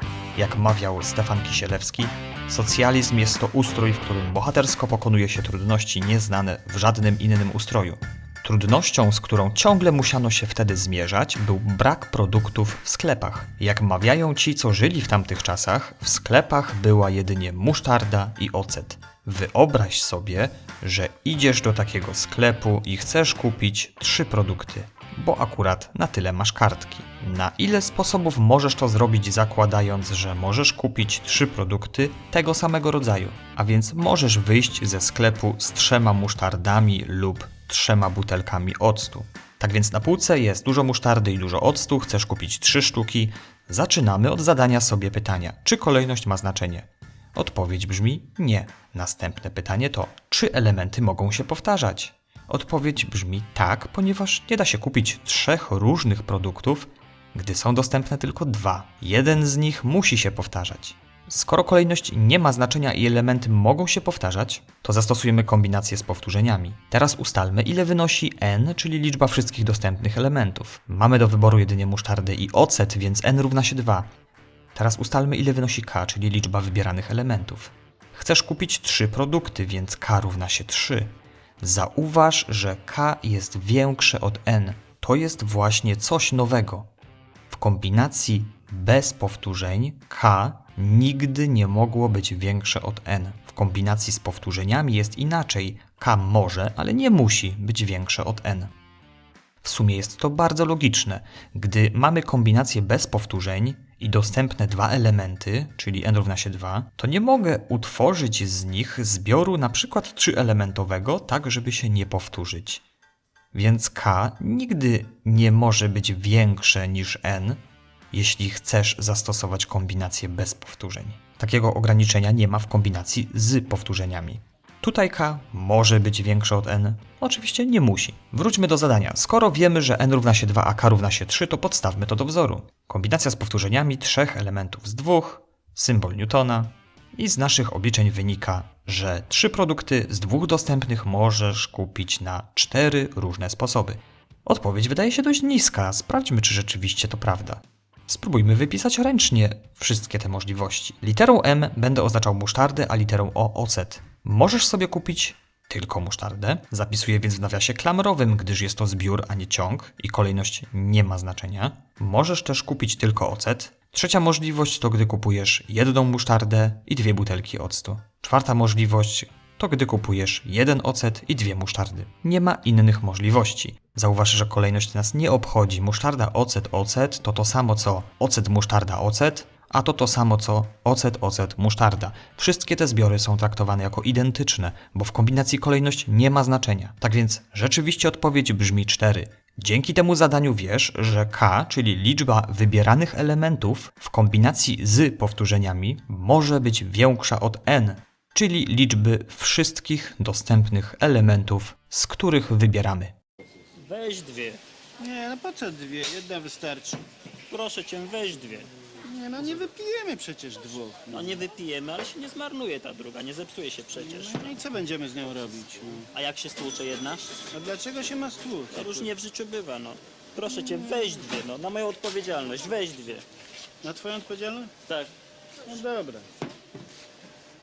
Jak mawiał Stefan Kisielewski, socjalizm jest to ustrój, w którym bohatersko pokonuje się trudności nieznane w żadnym innym ustroju. Trudnością, z którą ciągle musiano się wtedy zmierzać, był brak produktów w sklepach. Jak mawiają ci, co żyli w tamtych czasach, w sklepach była jedynie musztarda i ocet. Wyobraź sobie, że idziesz do takiego sklepu i chcesz kupić trzy produkty, bo akurat na tyle masz kartki. Na ile sposobów możesz to zrobić, zakładając, że możesz kupić trzy produkty tego samego rodzaju? A więc możesz wyjść ze sklepu z trzema musztardami lub trzema butelkami octu. Tak więc na półce jest dużo musztardy i dużo octu, chcesz kupić trzy sztuki. Zaczynamy od zadania sobie pytania, czy kolejność ma znaczenie? Odpowiedź brzmi nie. Następne pytanie to, czy elementy mogą się powtarzać? Odpowiedź brzmi tak, ponieważ nie da się kupić trzech różnych produktów, gdy są dostępne tylko dwa. Jeden z nich musi się powtarzać. Skoro kolejność nie ma znaczenia i elementy mogą się powtarzać, to zastosujemy kombinację z powtórzeniami. Teraz ustalmy, ile wynosi n, czyli liczba wszystkich dostępnych elementów. Mamy do wyboru jedynie musztardę i ocet, więc n równa się 2. Teraz ustalmy, ile wynosi k, czyli liczba wybieranych elementów. Chcesz kupić trzy produkty, więc k równa się 3. Zauważ, że k jest większe od n. To jest właśnie coś nowego. W kombinacji bez powtórzeń k nigdy nie mogło być większe od n. W kombinacji z powtórzeniami jest inaczej. k może, ale nie musi być większe od n. W sumie jest to bardzo logiczne. Gdy mamy kombinację bez powtórzeń i dostępne dwa elementy, czyli n równa się 2, to nie mogę utworzyć z nich zbioru na przykład trzyelementowego, tak żeby się nie powtórzyć. Więc k nigdy nie może być większe niż n, jeśli chcesz zastosować kombinację bez powtórzeń. Takiego ograniczenia nie ma w kombinacji z powtórzeniami. Tutaj k może być większe od n, oczywiście nie musi. Wróćmy do zadania. Skoro wiemy, że n równa się 2, a k równa się 3, to podstawmy to do wzoru. Kombinacja z powtórzeniami trzech elementów z dwóch, symbol Newtona i z naszych obliczeń wynika, że trzy produkty z dwóch dostępnych możesz kupić na cztery różne sposoby. Odpowiedź wydaje się dość niska, sprawdźmy czy rzeczywiście to prawda. Spróbujmy wypisać ręcznie wszystkie te możliwości. Literą M będę oznaczał musztardę, a literą O ocet. Możesz sobie kupić tylko musztardę. Zapisuję więc w nawiasie klamrowym, gdyż jest to zbiór, a nie ciąg i kolejność nie ma znaczenia. Możesz też kupić tylko ocet. Trzecia możliwość to gdy kupujesz jedną musztardę i dwie butelki octu. Czwarta możliwość to gdy kupujesz jeden ocet i dwie musztardy. Nie ma innych możliwości. Zauważ, że kolejność nas nie obchodzi. Musztarda, ocet, ocet to to samo co ocet, musztarda, ocet, a to to samo co ocet, ocet, musztarda. Wszystkie te zbiory są traktowane jako identyczne, bo w kombinacji kolejność nie ma znaczenia. Tak więc rzeczywiście odpowiedź brzmi 4. Dzięki temu zadaniu wiesz, że k, czyli liczba wybieranych elementów w kombinacji z powtórzeniami może być większa od n, czyli liczby wszystkich dostępnych elementów, z których wybieramy. Weź dwie. Nie, no po co dwie? Jedna wystarczy. Proszę cię, weź dwie. Nie, no nie wypijemy przecież dwóch. No nie wypijemy, ale się nie zmarnuje ta druga, nie zepsuje się przecież. No i co będziemy z nią robić? No? A jak się stłucze jedna? A dlaczego się ma stłuc? To różnie w życiu bywa, no. Proszę cię, weź dwie, no, na moją odpowiedzialność, weź dwie. Na twoją odpowiedzialność? Tak. No dobra.